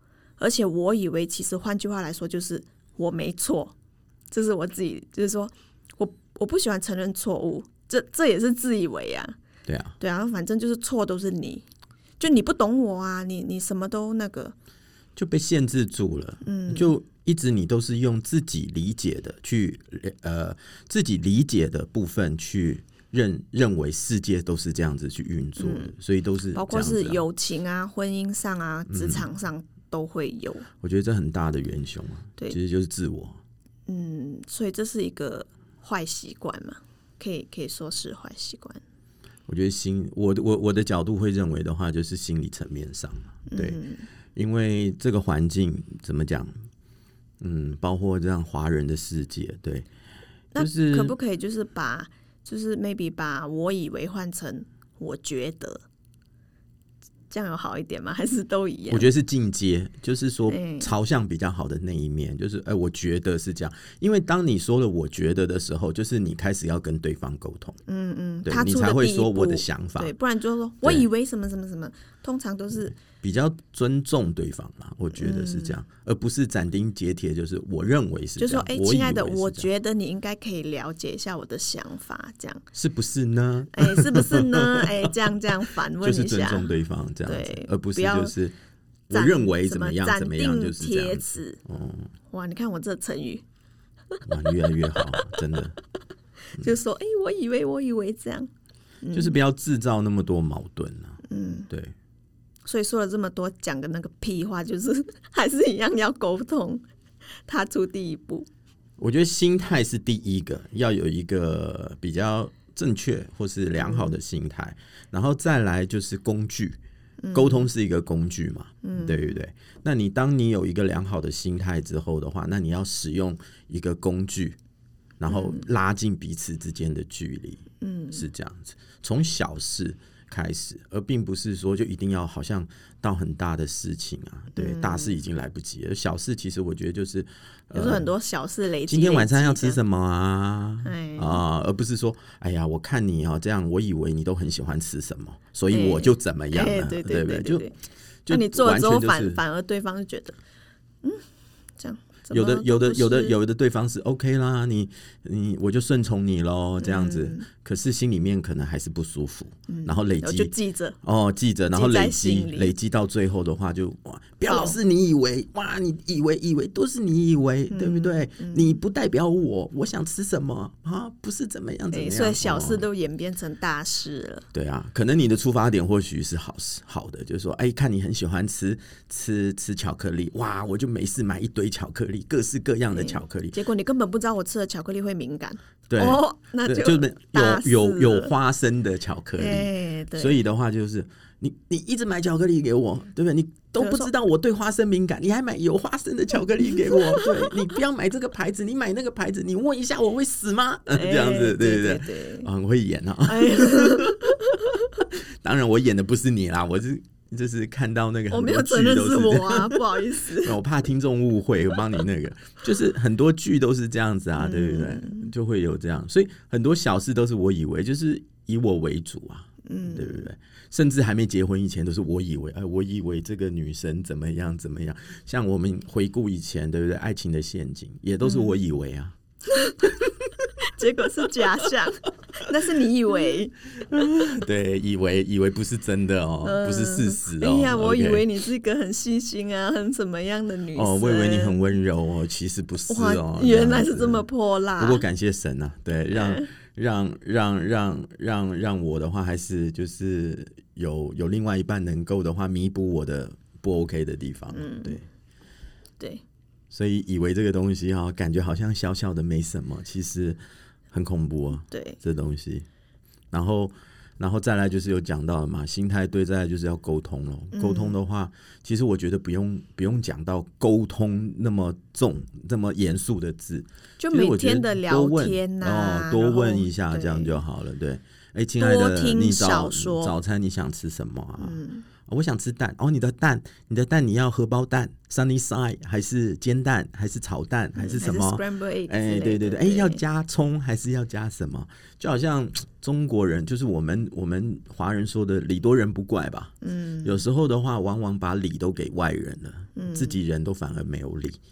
而且我以为其实换句话来说就是我没错，这是我自己就是说我我不喜欢承认错误，这这也是自以为啊。对啊，对啊，反正就是错都是你，就你不懂我啊，你你什么都那个，就被限制住了，嗯，就一直你都是用自己理解的去，呃，自己理解的部分去认认为世界都是这样子去运作的，所以都是嗯包括这样子是啊嗯友情啊、婚姻上啊、职场上都会有，我觉得这很大的元凶啊，对其实就是自我，嗯，所以这是一个坏习惯嘛，可以可以说是坏习惯。我觉得心，我的我我的角度会认为的话，就是心理层面上嘛，嗯对，因为这个环境怎么讲，嗯，包括这样华人的世界，对，那就是可不可以就是把就是 maybe 把我以为换成我觉得，这样有好一点吗？还是都一样？我觉得是进阶，就是说哎朝向比较好的那一面，就是哎、我觉得是这样，因为当你说了我觉得的时候，就是你开始要跟对方沟通，嗯嗯，对他你出才的会第一说我的步想法对，，不然就说我对嗯以为什么什么什么，通常都是比较尊重对方嘛，我觉得是这样，而不是斩钉截铁，就是我认为嗯是就这说样，：“哎，我亲爱以的，为是我这样觉得你应该可以了解一下我的想法，这样，是不是呢？哎，是不是呢？哎，这样这样反问就是一尊下，重对方这样子对，而不是不要就是我斩认为怎么样斩怎么样钉就是这贴样子。齿。哦，哇，你看我这成语，哇，啊越来越好，真的就说：哎，我以为，我以为这样。嗯就是不要制造那么多矛盾啊。嗯，对，所以说了这么多，讲的那个屁话，就是 还是一样要沟通，踏出第一步。我觉得心态是第一个，要有一个比较正确或是良好的心态，然后再来就是工具。沟通是一个工具嘛，对不对？那你当你有一个良好的心态之后的话，那你要使用一个工具，然后拉近彼此之间的距离，嗯，是这样子。从小事开始，而并不是说就一定要好像到很大的事情啊，对，大事已经来不及了。小事其实我觉得就是就是很多小事累积。呃今天晚上要吃么？什么啊？哎，啊，而不是说，哎呀，我看你哦，这样，我以为你都很喜欢吃什么，所哎以我就怎么样哎了，，对不对就对。就那你做了完之后，全就反是反而对方就觉得，嗯，这样怎么有的都有的不有的是有的对方是 OK 啦，你你我就顺从你喽，这样嗯子、可是心里面可能还是不舒服，然后累我嗯就积。记着，哦，记着，然后记在累积心里累积到最后的话就，哇，不要哦老是你以为，哇，你以为以为都是你以为，嗯对不对、你不代表我，我想吃什么啊，不是怎么样怎么对，样，哎所以小事哦都演变成大事了。对啊，可能你的出发点或许是好事好的，就是说，哎，看你很喜欢吃吃吃巧克力，哇，我就没事买一堆巧克力，各式各样的巧克力，结果你根本不知道我吃了巧克力会敏感，对，哦，那对，就就是大有有事有了花生的巧克力，哎，对，所以的话就是你你一直买巧克力给我，对不对？你都不知道我对花生敏感，你还买有花生的巧克力给我，对你不要买这个牌子，你买那个牌子，你问一下我会死吗？这样哎子，对对不对？对，啊，很会演啊。哎呀， 当然，我演的不是你啦，我是就是看到那个我很没有多承剧认都是是我啊，不好意 思。嗯我怕听众误会，我帮你那个，就是很多剧都是这样子啊，对不对？嗯就会有这样，所以很多小事都是我以为，就是以我为主啊，嗯，对不对？甚至还没结婚以前都是我以为，哎，我以为这个女生怎么样怎么样。像我们回顾以前，对不对？爱情的陷阱也都是嗯我以为啊， 结果是假象，那是你以为。对，以为以为不是真的哦，不是事实哎哦。呀，我以 OK 为你是一个很细心啊，很怎么样的女生。哦，我以为你很温柔哦，其实不是哦哇，，原来样是子这么泼辣。不过感谢神啊，对，让让让让让让我的话，还是就是有有另外一半能够的话，弥补我的不 OK 的地方，啊对。对，所以以为这个东西哈、感觉好像小小的没什么，其实很恐怖啊，对，这东西。然后，然后再来就是有讲到了嘛，心态对，再来就是要沟通了。沟通的话，其实我觉得不用不用讲到沟通那么重、那么严肃的字，就其实每我觉天得的多聊问天呐，哦，多然后问一下对这样就好了。对，哎，亲爱的，听你少早说嗯早餐你想吃什么啊？哦我想吃蛋哦，你的蛋，你的蛋你要荷包蛋、sunny side 还是煎蛋，还是炒蛋，还是嗯还什么？ scramble egg 之类的？哎，对对对，哎，要加葱还是要加什么？就好像中国人，就是我们我们华人说的“礼多人不怪”吧。嗯，有时候的话，往往把礼都给外人了，自己人都反而没有礼，